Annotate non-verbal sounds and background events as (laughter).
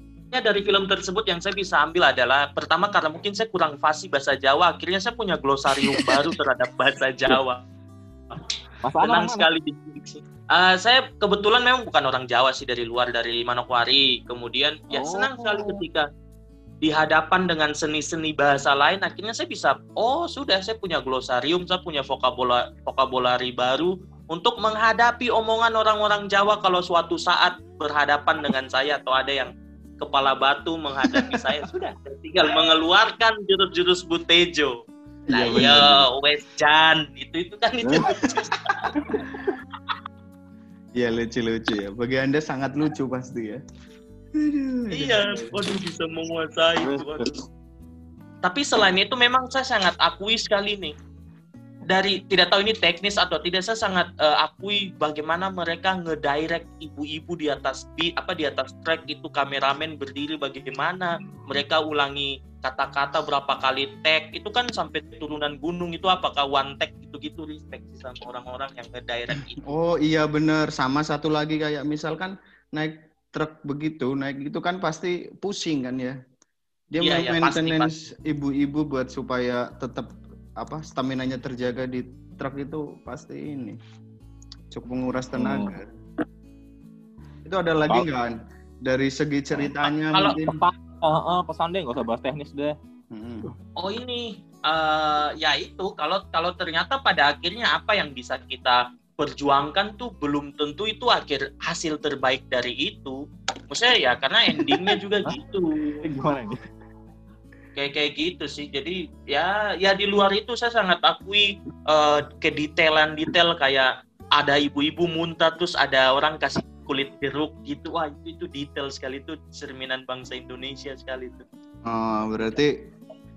dari film tersebut yang saya bisa ambil adalah pertama karena mungkin saya kurang fasih bahasa Jawa, akhirnya saya punya glosarium (laughs) baru terhadap bahasa Jawa. Senang sekali didiksi. Uh, saya kebetulan memang bukan orang Jawa sih dari luar dari Manokwari. Kemudian ya oh. senang sekali ketika di hadapan dengan seni-seni bahasa lain akhirnya saya bisa oh sudah saya punya glosarium, saya punya vokabulari baru untuk menghadapi omongan orang-orang Jawa kalau suatu saat berhadapan dengan saya atau ada yang kepala batu menghadapi saya (laughs) sudah tinggal mengeluarkan jurus-jurus Butejo. Lah ya, Wes Jan itu itu kan itu. (laughs) Iya lucu-lucu ya. Bagi anda sangat lucu pasti ya. iya, waduh bisa menguasai itu. Tapi selain itu memang saya sangat akui sekali nih dari tidak tahu ini teknis atau tidak saya sangat uh, akui bagaimana mereka ngedirect ibu-ibu di atas di apa di atas track itu kameramen berdiri bagaimana mereka ulangi kata-kata berapa kali tag itu kan sampai turunan gunung itu apakah one tag gitu-gitu respect sih sama orang-orang yang ngedirect itu. (clears throat) Oh iya bener sama satu lagi kayak misalkan naik truk begitu naik itu kan pasti pusing kan ya. Dia iya, iya, maintenance ibu-ibu buat supaya tetap apa stamina-nya terjaga di truk itu pasti ini cukup menguras tenaga. Hmm. Itu ada lagi nggak kan dari segi ceritanya kalau mungkin? Pesan, uh, uh, pesan deh nggak usah bahas teknis deh. Hmm. Oh ini uh, ya itu kalau kalau ternyata pada akhirnya apa yang bisa kita perjuangkan tuh belum tentu itu akhir hasil terbaik dari itu. Maksudnya ya karena endingnya juga gitu. Gimana ini? Kayak kayak gitu sih. Jadi ya ya di luar itu saya sangat akui uh, kedetailan detail kayak ada ibu-ibu muntah terus ada orang kasih kulit jeruk gitu. Wah itu itu detail sekali. Itu cerminan bangsa Indonesia sekali itu. Oh berarti